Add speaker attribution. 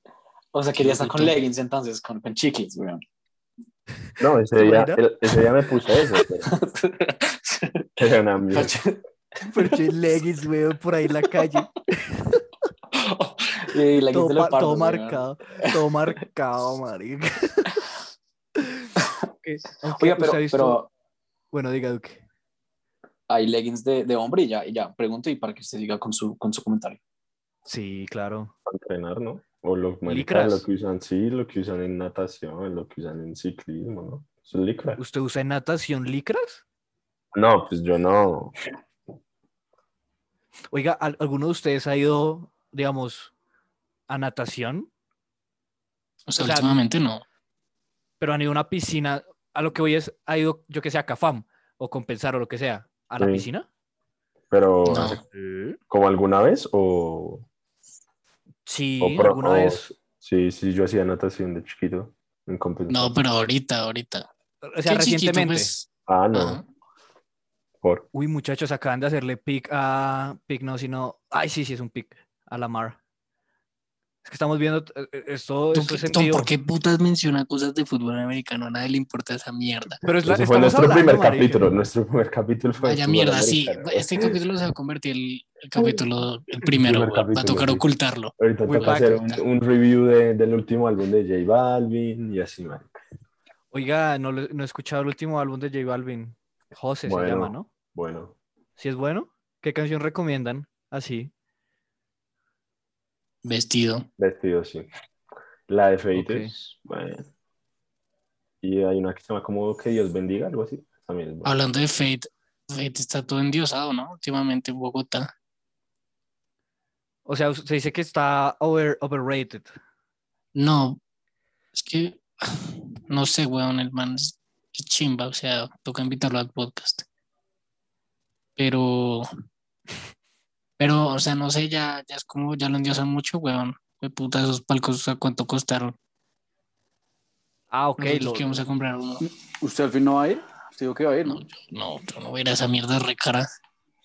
Speaker 1: O sea, quería estar
Speaker 2: Sí,
Speaker 1: con
Speaker 2: tú.
Speaker 1: leggings entonces, con, con chiquis, weón.
Speaker 3: No, ese
Speaker 4: ¿Te
Speaker 3: día,
Speaker 4: imaginas?
Speaker 3: el- ese día me puse eso. pero Era una mierda.
Speaker 4: Fercho y leggings, weón, por ahí en la calle.
Speaker 1: y leggings
Speaker 4: todo, pa-
Speaker 1: de leopardo,
Speaker 4: todo
Speaker 1: weón.
Speaker 4: marcado, todo marcado, marica. Ok, aunque
Speaker 1: Oiga,
Speaker 4: usted
Speaker 1: pero,
Speaker 4: ha visto-
Speaker 1: pero
Speaker 4: Bueno, diga Duque.
Speaker 1: hay leggings de, de hombre y ya, y ya, pregunto y para que usted diga con su, con su comentario.
Speaker 4: Sí, claro.
Speaker 3: para entrenar, ¿no? O lo, marica,
Speaker 4: Licras.
Speaker 3: lo que usan, sí, lo que usan en natación, lo que usan en ciclismo, ¿no? Es licra.
Speaker 4: ¿Usted usa en natación licras?
Speaker 3: No, pues yo no.
Speaker 4: Oiga, ¿al- ¿alguno de ustedes ha ido, digamos, a natación?
Speaker 2: O sea,
Speaker 4: O sea,
Speaker 2: últimamente no.
Speaker 4: Pero han ido a una piscina, a lo que voy es, ha ido, yo que sé, a Cafam o Compensar o lo que sea, a la
Speaker 3: Sí.
Speaker 4: piscina.
Speaker 3: Pero,
Speaker 2: No.
Speaker 3: hace- ¿como alguna vez? O
Speaker 4: Sí,
Speaker 3: O pro-
Speaker 4: alguna
Speaker 3: o-
Speaker 4: vez.
Speaker 3: sí, sí, yo hacía natación de chiquito. En compensación.
Speaker 2: No, pero ahorita, ahorita.
Speaker 4: O sea,
Speaker 2: Qué chiquito,
Speaker 4: recientemente.
Speaker 2: pues.
Speaker 3: Ah, no.
Speaker 2: Ajá.
Speaker 3: Por.
Speaker 4: Uy, muchachos, acaban de hacerle pick a. Pick no, sino. Ay, sí, sí, es un pick. A Lamar. Es que estamos viendo. eh, eh, Esto,
Speaker 2: ¿Tú
Speaker 4: esto es
Speaker 2: qué- Tom,
Speaker 4: sentido.
Speaker 2: ¿por qué putas menciona cosas de fútbol americano? A nadie le importa esa mierda.
Speaker 4: Pero
Speaker 5: Pues
Speaker 4: es la-
Speaker 3: Ese fue
Speaker 4: estamos
Speaker 3: nuestro
Speaker 4: hablando,
Speaker 3: primer
Speaker 4: marica.
Speaker 3: capítulo. Nuestro primer capítulo fue.
Speaker 2: Vaya
Speaker 3: Pues, fútbol
Speaker 2: mierda, sí.
Speaker 3: americano.
Speaker 2: Este capítulo se va a convertir en el, capítulo, el primero.
Speaker 3: Primer
Speaker 2: güey. Va a
Speaker 3: capítulo,
Speaker 2: tocar
Speaker 3: sí.
Speaker 2: ocultarlo.
Speaker 3: Ahorita
Speaker 4: Muy
Speaker 3: toca
Speaker 4: bacán.
Speaker 3: hacer un, un review de- del último álbum de J Balvin y así, man.
Speaker 4: Oiga, no, lo- no he escuchado el último álbum de J Balvin. José
Speaker 3: Bueno.
Speaker 4: se llama, ¿no?
Speaker 3: Bueno,
Speaker 4: Si es bueno, ¿qué canción recomiendan? Así.
Speaker 2: Vestido.
Speaker 3: vestido sí. La de Feites.
Speaker 4: Ok.
Speaker 3: Bueno. Y hay una que se llama como Que Dios bendiga, algo así. También es buena.
Speaker 2: Hablando de Fate, Fate está todo endiosado, ¿no? Últimamente en Bogotá.
Speaker 4: O sea, se dice que está over, overrated.
Speaker 2: No, es que no sé, weón, el man es qué chimba, o sea, toca invitarlo al podcast. Pero, pero, o sea, no sé, ya, ya es como, ya lo endiosan mucho, weón. De puta, esos palcos, ¿a cuánto costaron?
Speaker 4: Ah, ok.
Speaker 2: Nosotros
Speaker 4: lo-
Speaker 2: que íbamos a comprar uno.
Speaker 5: ¿Usted al fin no va a ir? Usted dijo que va a ir, ¿no?
Speaker 2: No, yo no, yo no voy a ir a esa mierda recara.